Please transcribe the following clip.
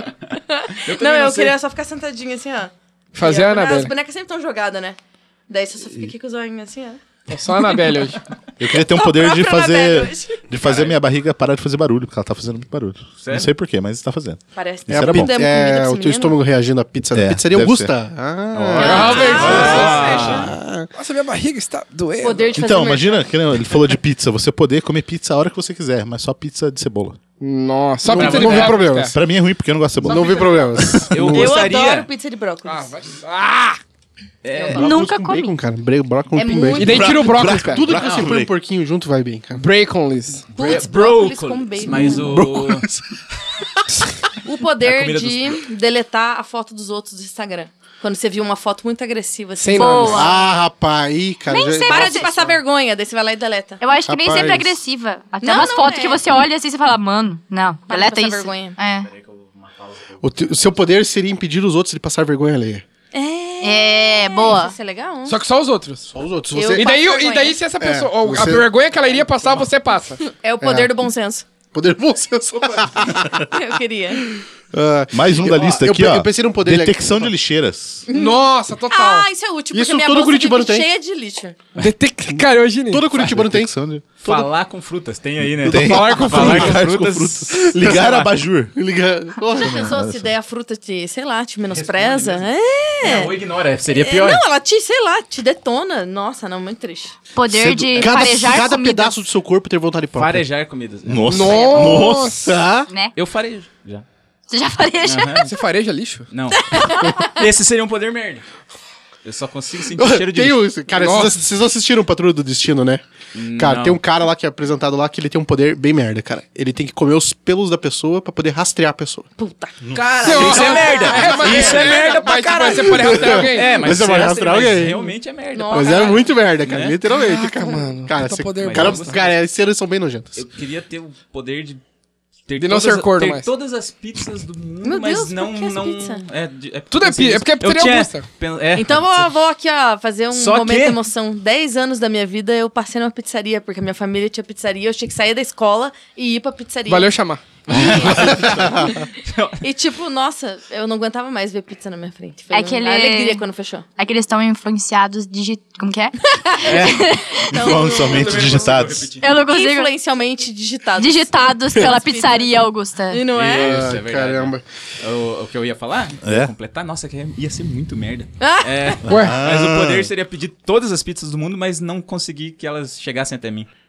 Não, também eu não sei. queria só ficar sentadinha assim, ó. Fazer E a As Anabelle. bonecas sempre estão jogadas, né? Daí você só fica aqui com os olhinhos assim, ó. Só a Anabelle hoje. Eu queria ter um poder de Própria Anabelle fazer hoje. De fazer minha barriga parar de fazer barulho, porque ela tá fazendo muito barulho. Sério? Não sei porquê, mas tá fazendo. Parece que Isso a era nós bom. pizza- damos comida é pra o esse teu menino. estômago reagindo à pizza. É, Pizzaria deve Augusta. Ah, Nossa, minha barriga está doendo. Poder de fazer Então, merchan. imagina, que nem ele falou de pizza, você poder comer pizza a hora que você quiser, mas só pizza de cebola. Nossa, só Não- pizza de não vi brócolis, problemas. cara. Pra mim é ruim, porque eu não gosto de cebola. Não vi problemas. Eu Eu adoro gostaria. pizza de brócolis. Ah, vai- Ah! Nunca com comi. bacon, cara. Bre- Brócolis É com muito- E bacon. daí tira o brócolis, cara. Tudo que Brócolis. você põe um porquinho junto vai bem, cara. Brócolis. Putz, brócolis com Brócolis. bacon. Mas o. É O a poder comida de deletar a foto dos outros do Instagram. Quando você viu uma foto muito agressiva. Assim, Sem pô, nada. Boa. Ah, rapaz, aí, cara. Nem já- sei Para Mas de é passar vergonha, daí você vai lá e deleta. Eu acho que nem Rapaz. sempre é agressiva. Até Não, umas não fotos é. que você olha assim e você fala, mano, não, Para deleta de passar isso. vergonha. É. O, te- o seu poder seria impedir os outros de passar vergonha alheia. É, Isso, boa. Isso é legal. hein? Só que só os outros. Os outros, Eu- você... E daí, Passa e daí vergonha. se essa pessoa. ou A você- vergonha que ela iria passar, você passa. É o poder do bom senso. Poder é bom senso. Eu queria. Ah, Mais um da eu- lista eu aqui, pe- ó. eu pensei num poder Detecção de lixeiras. Nossa, total. Ah, isso é útil, Isso porque minha todo bolsa fica curitibano tem. cheia de lixo. Detec... Cara, eu imaginei. Todo Curitibano tem. Detecção de... Falar com frutas, tem aí, né? Tem. Falar com Falar com Ligar frutas. Ligar a Bajur. Liga... Já pensou se der a fruta te, sei lá, te menospreza? É. É, ou ignora, seria Não, pior. ela te, sei lá, te detona. Nossa, não, muito triste. Poder Você- de cada, farejar cada comida, pedaço do seu corpo ter vontade própria. Farejar comidas. né? Nossa. Nossa. Tá? né? Eu farejo. Já. Você já fareja. Você fareja lixo? Não. Esse seria um poder merda. Eu só consigo sentir cheiro de Tem lixo. o- cara, vocês, Nossa. ass- vocês assistiram Patrulha do Destino, né? Cara, Não. tem um cara lá que é apresentado lá que ele tem um poder bem merda, cara. Ele tem que comer os pelos da pessoa pra poder rastrear a pessoa. Puta. Isso é merda. Isso é merda pra mas, tipo, caralho. Você pode arrastar alguém. É, mas, Mas é será- mais rastrear mas alguém. realmente é merda. Nossa. Mas pra era caralho. muito merda, cara. Né? Literalmente, Caraca, cara. mano. Cara, Puta esse- poder cara, bosta. cara, as cenas são bem nojentas. Eu queria ter o poder de ter, De não todas, ser corno ter mais. todas as pizzas do mundo, Meu mas Deus, por não que as não pizza? é, de- é Tudo é pensei pi- é nisso. porque é Eu pizzaria tinha- Augusta. pen- é. Então eu vou aqui, ó, fazer um Só momento que- emoção. Dez anos da minha vida eu passei numa pizzaria, porque minha família tinha pizzaria, eu tinha que sair da escola e ir pra pizzaria. Valeu chamar. E tipo, nossa, eu não aguentava mais ver pizza na minha frente. Foi É uma que ele- alegria quando fechou. É que eles estão influenciados digi... Como que é? Então, Influencialmente digitados. Eu não consigo. Influencialmente digitado. Digitados pela pizzaria Augusta. E não é? Isso, é Ah, verdade. caramba. O, o que eu ia falar? É? Ia completar? Nossa, que ia ser muito merda. Ah! É, Ué. mas o Ah. poder seria pedir todas as pizzas do mundo, mas não conseguir que elas chegassem até mim.